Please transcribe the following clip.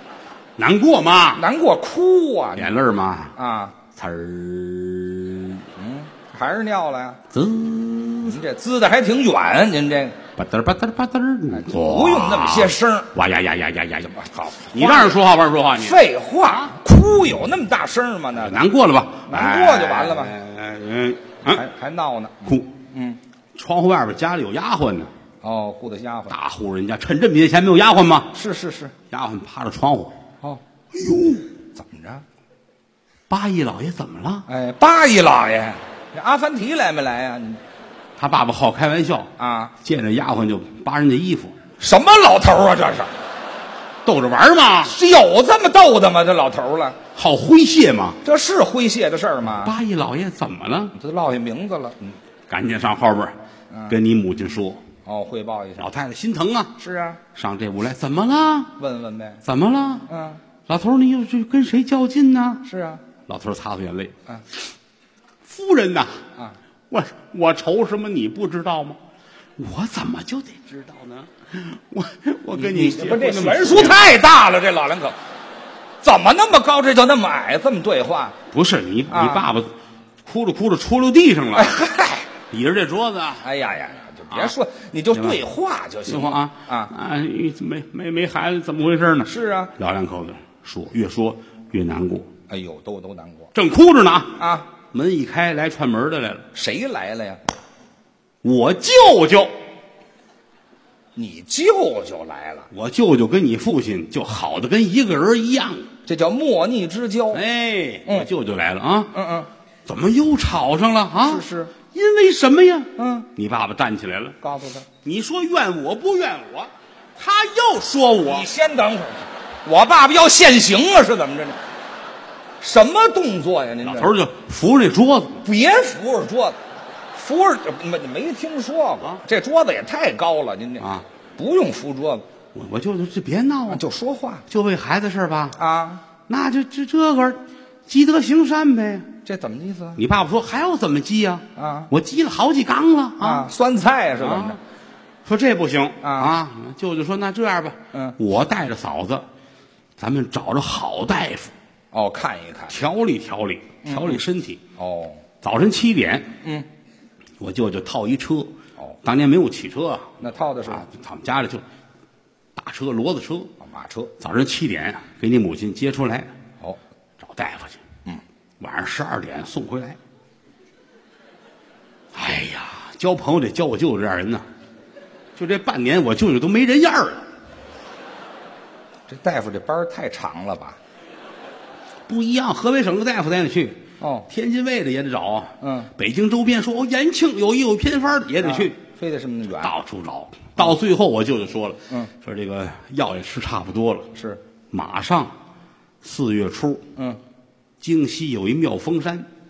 难过吗？难过哭啊！眼泪儿吗？啊，呲嗯儿，还是尿了呀？滋，您这滋的还挺远，您这个吧嗒儿吧嗒儿吧嗒儿，不用那么些声儿。哇呀呀呀呀呀呀！好，你让人说话，不让人说话，你废话，哭有那么大声吗？那难过了吧？难过就完了吧哎哎哎哎还嗯，还闹呢？哭。嗯，窗户外边家里有丫鬟呢，哦，护的家伙，大户人家趁这么些钱没有丫鬟吗？是是是，丫鬟趴着窗户，哦，哎呦，怎么着？八姨老爷怎么了？哎，八姨老爷，这阿凡提来没来呀、你他爸爸好开玩笑，啊，见着丫鬟就扒人家衣服，什么老头啊？这是逗着玩嘛，是有这么逗的吗？这老头了，好诙谐嘛。这是诙谐的事儿吗？八姨老爷怎么了？你都落下名字了，嗯，赶紧上后边儿跟你母亲说，哦，汇报一下。老太太心疼啊，是啊，上这屋来，怎么了？问问呗。怎么了？嗯，老头儿，你又这跟谁较劲呢？是啊，老头儿擦擦眼泪，啊夫人呐，啊，我我愁什么你不知道吗？我怎么就得知道呢？ 我我跟你结不婚这那么悬多殊年太大了，这老两口怎么那么高，这就那么矮，这么对话？不是你你啊爸爸哭着哭着戳溜地上了 哎，嗨，倚着这桌子啊哎呀呀，就别说，你就行吧对话就啊行行吗了啊啊！啊没没没孩子怎么回事呢？是啊，老两口子说越说越难过，哎呦，都都难过正哭着呢啊，啊！门一开来串门的来了，谁来了呀？我舅舅。你舅舅来了，我舅舅跟你父亲就好的跟一个人一样。这叫莫逆之交。哎，嗯我舅舅来了啊，嗯嗯，怎么又吵上了啊？是是，因为什么呀？嗯，你爸爸站起来了，告诉他，你说怨我不怨我？他又说我你，先等会儿，我爸爸要现行啊，是怎么着呢？什么动作呀？您老这头儿就扶着这桌子，别扶着桌子，扶着没没听说过啊，这桌子也太高了，您这啊，不用扶桌子，我我舅舅这别闹啊，就说话就为孩子事儿吧，啊，那就这这个积德行善呗。这怎么意思啊？你爸爸说还要怎么积呀？啊我积了好几缸了啊，酸菜啊是怎么着啊？，说这不行啊舅舅说那这样吧，嗯我带着嫂子，咱们找着好大夫哦，看一看，调理调理调理身体。哦，早晨七点，嗯，我舅舅套一车，哦当年没有汽车啊，那套的是哦啊，他们家里就大车骡子车。马车，早晨七点啊给你母亲接出来，哦，找大夫去，嗯，晚上十二点送回来。哎呀，交朋友得交我舅舅这样人呐，就这半年我舅舅都没人样儿了。这大夫这班儿太长了吧？不一样，河北省的大夫咱也得去，哦天津卫的也得找，啊嗯，北京周边说哦，延庆有一有偏方的也得去，啊非得这么远？到处找。到最后，我舅舅说了，嗯，说这个药也吃差不多了，是，马上四月初，嗯，京西有一妙峰山